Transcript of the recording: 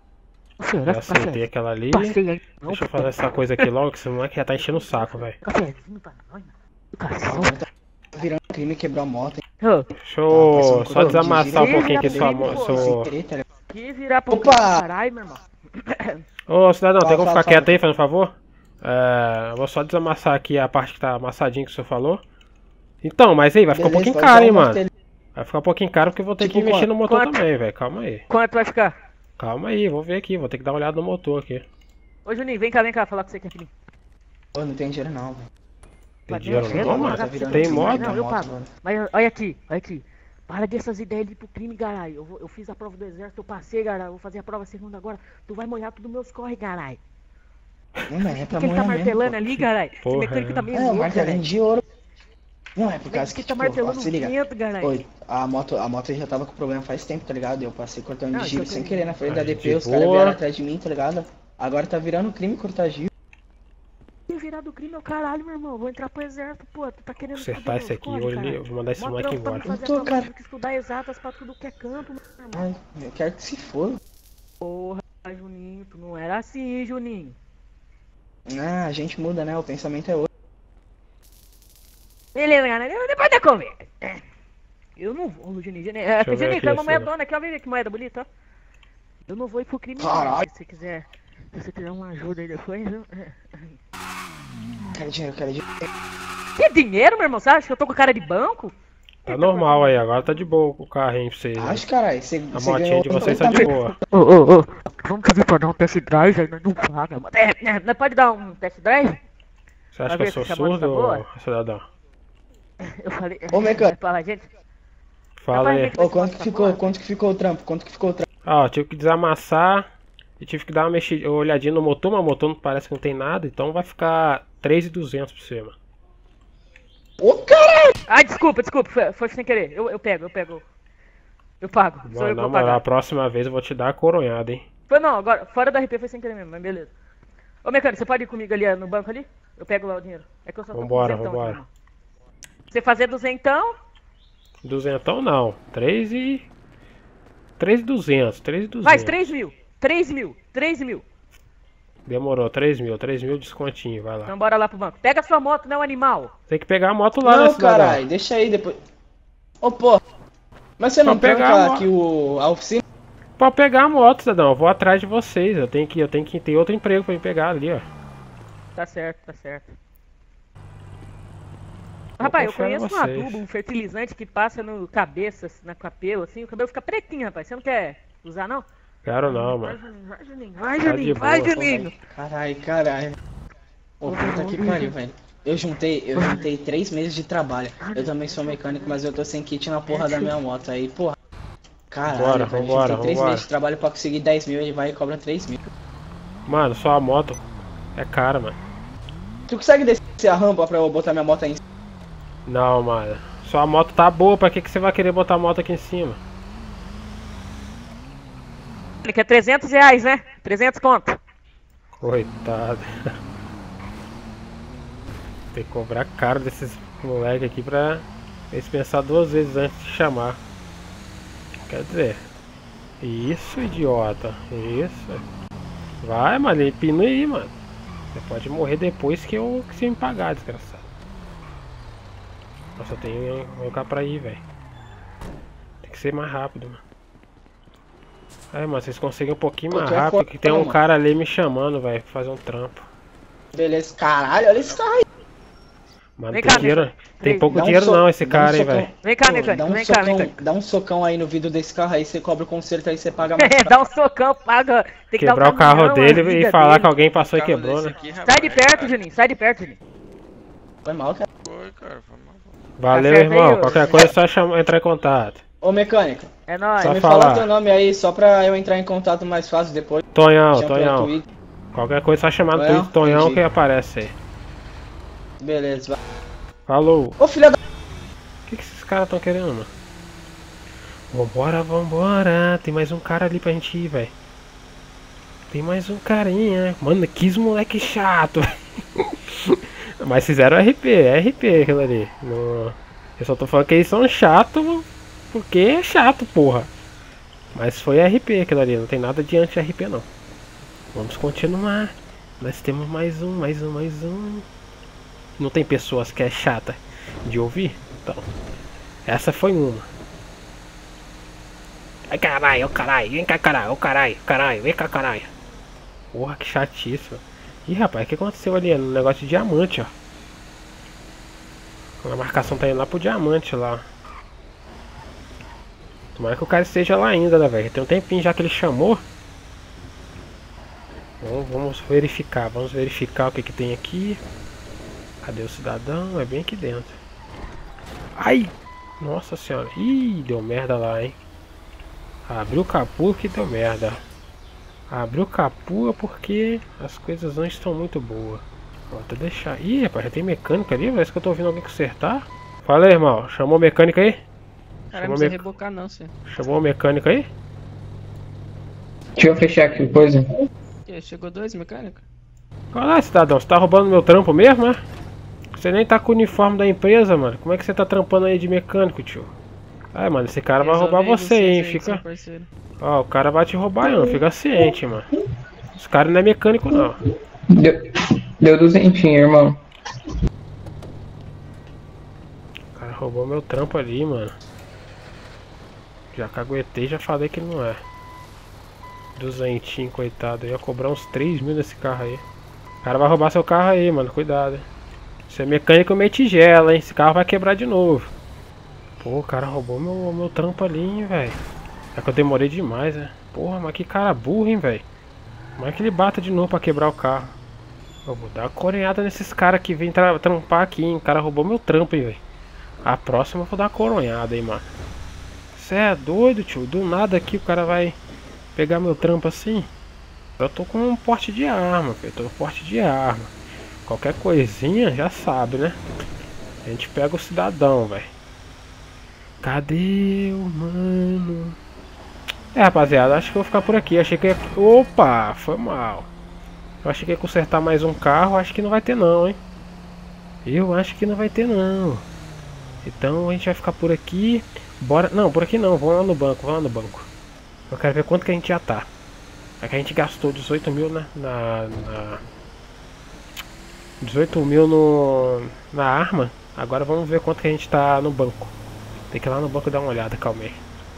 Um aceitei cafezinho. aquela ali. Passei Deixa eu fazer essa coisa aqui logo, que esse moleque já tá enchendo o saco, velho. Cafezinho pra nós, mano. Educação. Tá virando crime e quebrou a moto. hein? Deixa eu Pensando só desamassar um pouquinho aqui sua moto. tá que virar pro Opa! caralho, meu irmão. Ô, cidadão, tem como ficar quieto aí, fazendo favor? É, eu vou só desamassar aqui a parte que tá amassadinha que o senhor falou. Então, mas aí, vai ficar um pouquinho caro, hein, mano. Vai ficar um pouquinho caro porque eu vou ter Tipo que mexer no motor Quanto? também, velho. Calma aí. Quanto vai ficar? Calma aí, vou ver aqui. Vou ter que dar uma olhada no motor aqui. Ô, Juninho, vem cá, vem cá, falar com você aqui. Pô, não tem dinheiro não, velho. Tem dinheiro não, não, mano? tá Tem moto? tá Não, eu pago. mano. Mas olha aqui, olha aqui. Para dessas ideias de ir pro crime, caralho. Eu, eu fiz a prova do exército, eu passei, caralho. Eu vou fazer a prova segunda agora. Tu vai molhar tudo meus corre, caralho. Não, é Por pra que ele tá mesmo, martelando pô. ali, caralho? Esse Porra, mecânico é. tá meio É, o louco, martelinho de ouro. Não, é por causa que que, tá tipo, ó, martelando se o liga. vento? Oi, a moto, a moto já tava com problema faz tempo, tá ligado? Eu passei cortando Não, de isso giro sem querer na frente da Aí, de DP, os caras vieram atrás de mim, tá ligado? Agora tá virando crime cortar giro. Se virar do crime é o caralho, meu irmão. Vou entrar pro exército, pô. Tu tá querendo Consertar estudar esse aqui, corre, eu, eu vou mandar esse moleque embora. Eu tô, cara. tive que estudar exatas pra tudo que é campo, meu irmão. Ai, eu quero que se foda. Porra, Juninho, tu não era assim, Juninho. Ah, a gente muda, né? O pensamento é outro. Beleza, galera. Depois da conversa. É. Eu não vou, Juninho. Juninho, é, aqui, tem uma moedona aqui, ó. Vem que moeda bonita, ó. Eu não vou ir pro crime. Caralho. Se você quiser. Se você quiser uma ajuda aí depois, eu... Quero dinheiro, quero dinheiro. Que dinheiro, meu irmão? Você acha que eu tô com cara de banco? Tá normal aí, agora tá de boa com o carro aí pra vocês. né? Acho, caralho. Você, A você motinha ganhou de vocês tá tá de boa. Ô, ô, ô. Vamos pedir pra dar um test drive, aí nós não paga, mano. É, é, nós pode dar um test drive? Você acha que eu sou tá surdo, boa? cidadão? Eu falei. Ô, mecânico. Fala, gente. Fala aí. Ô, quanto que ficou? Quanto que ficou o trampo? Quanto que ficou o trampo? Ah, eu tive que desamassar e tive que dar uma mexida, uma olhadinha no motor, mas o motor não parece que não tem nada, então vai ficar 3,200 por cima. Ô, caralho! Ai, desculpa, desculpa. Foi, foi sem querer. Eu, eu pego, eu pego. Eu pago. Sou Mano, eu na moral, a próxima vez eu vou te dar a coronhada, hein? Foi não, agora, fora da RP foi sem querer mesmo, mas beleza. Ô, mecânico, você pode ir comigo ali no banco ali? Eu pego lá o dinheiro. É que eu só tô com Vambora, vambora. Você fazer duzentão, Duzentão não, 3 e... 3,200, 3,200. faz 3 mil. 3 mil, 3 mil. Demorou, 3 mil, 3 mil descontinho, vai lá. Então bora lá pro banco. Pega a sua moto, não, animal. Tem que pegar a moto lá, né, Não, cidadão? caralho, deixa aí depois. Ô, pô. Mas você não Pra pegar a aqui o, a oficina? Pode pegar a moto, cidadão, eu vou atrás de vocês, eu tenho que, eu tenho que ter outro emprego pra me pegar ali, ó. Tá certo, tá certo. Rapaz, eu conheço um adubo, um fertilizante que passa no cabeça, na cabelo, assim, o cabelo fica pretinho, rapaz. Você não quer usar, não? Quero não, Vai, mano. Juninho, vai, Juninho, vai, Tá Juninho, vai, boa. Juninho. Caralho, caralho. Ô, puta que pariu, velho. Eu juntei, eu juntei três meses de trabalho. Eu também sou mecânico, mas eu tô sem kit na porra da minha moto. Aí, porra. Caralho, Vambora, velho. vambora, juntei três vambora. meses de trabalho pra conseguir 10 mil, ele vai e cobra 3 mil. Mano, só a moto é cara, mano. Tu consegue descer a rampa pra eu botar minha moto aí em cima? Não, mano. Sua moto tá boa, pra que, que você vai querer botar a moto aqui em cima? Ele quer 300 reais, né? 300 conto. Coitado. Tem que cobrar caro desses moleque aqui pra eles pensar duas vezes antes de chamar. Quer dizer. Isso, idiota. Isso. Vai, mano, empina aí, mano. Você pode morrer depois que eu que você me pagar, desgraçado. Nossa, eu tenho que colocar pra ir, velho. Tem que ser mais rápido, mano. É, mano, vocês conseguem um pouquinho mais rápido que tem um mano. cara ali me chamando, velho, pra fazer um trampo. Beleza, caralho, olha esse carro aí. Mas não Vem tem cá, dinheiro, tem Vem, pouco Dá um dinheiro so- não esse um cara, hein, socão. velho. Vem cá, dá um vem cá, socão, mecânico. Dá um socão aí no vidro desse carro aí, você cobra o conserto aí, você paga mais. Dá um socão, paga. Tem que dar Quebrar o carro dele e vida falar dele. que alguém passou e quebrou, né? aqui, rapaz, Sai de perto, é- Juninho, sai de perto, Juninho. Foi mal, cara. Foi, cara, foi mal. Valeu, certo aí, irmão. ô. Qualquer coisa é só chamar, entrar em contato. Ô mecânico, É nóis. Só me falar. fala teu nome aí, só pra eu entrar em contato mais fácil depois. Tonhão, Chama Tonhão. Qualquer coisa só chamar no Tonhão? Twitter Tonhão Entendi. que aparece aí. Beleza, vai. Falou. Ô filha da. O que, que esses caras estão querendo, mano? Vambora, vambora. Tem mais um cara ali pra gente ir, velho. Tem mais um carinha. Mano, que moleque chato. Mas fizeram RP, é RP aquilo ali. Não- Eu só tô falando que eles são chatos porque é chato, porra. Mas foi RP aquilo ali, não tem nada de anti-RP não. Vamos continuar. Nós temos mais um, mais um, mais um. Não tem pessoas que é chata de ouvir? Então. Essa foi uma. Ai caralho, caralho, vem cá caralho, caralho, caralho, vem cá caralho. Porra, que mano. Ih rapaz, o que aconteceu ali? No negócio de diamante, ó. A marcação tá indo lá pro diamante lá. Tomara que o cara esteja lá ainda, né, velho? Tem um tempinho já que ele chamou. Vamos verificar, vamos verificar o que que tem aqui. Cadê o cidadão? É bem aqui dentro. Ai! Nossa senhora. Ih, deu merda lá, hein? Abriu o capô que deu merda. Abriu o capô é porque as coisas não estão muito boas. Vou até deixar. Ih, rapaz, já tem mecânico ali? Parece que eu tô ouvindo alguém consertar. Fala aí, irmão. Chamou o mecânico aí? Caralho, Chamou não precisa mec- rebocar não, senhor. Chamou o mecânico aí? Deixa eu fechar aqui coisa. Ih, Chegou dois mecânicos? Olha lá, cidadão. Você tá roubando meu trampo mesmo, né? Você nem tá com o uniforme da empresa, mano. Como é que você tá trampando aí de mecânico, tio? Ah, mano, esse cara vai roubar você, hein? Fica. Ó, o cara vai te roubar, não. Fica ciente, mano. Os caras não é mecânico, não. Deu, deu duzentinho, irmão. O cara roubou meu trampo ali, mano. Já caguetei, já falei que não é. Duzentinho, coitado. Eu ia cobrar uns 3 mil nesse carro aí. O cara vai roubar seu carro aí, mano. Cuidado. Você é mecânico meio tigela, hein. Esse carro vai quebrar de novo. Pô, o cara roubou meu, meu trampo ali, hein, velho. É que eu demorei demais, né? Porra, mas que cara burro, hein, velho. Como é que ele bata de novo pra quebrar o carro? Eu vou dar uma coronhada nesses caras que vêm tra trampar aqui, hein. O cara roubou meu trampo, hein, velho. A próxima eu vou dar uma coronhada, hein, mano. Você é doido, tio? Do nada aqui o cara vai pegar meu trampo assim. Eu tô com um porte de arma, velho. Tô com porte de arma. Qualquer coisinha, já sabe, né? A gente pega o cidadão, velho. Cadê o mano? É, rapaziada, acho que vou ficar por aqui. Achei que ia... Opa, foi mal. Eu achei que ia consertar mais um carro. Acho que não vai ter não, hein? Eu acho que não vai ter não. Então a gente vai ficar por aqui. Bora. Não, por aqui não. Vamos lá no banco. Vamos lá no banco. Eu quero ver quanto que a gente já tá. É que a gente gastou 18 mil na. na, na 18 mil no, na arma. Agora vamos ver quanto que a gente tá no banco. Tem que ir lá no banco dar uma olhada, calma aí.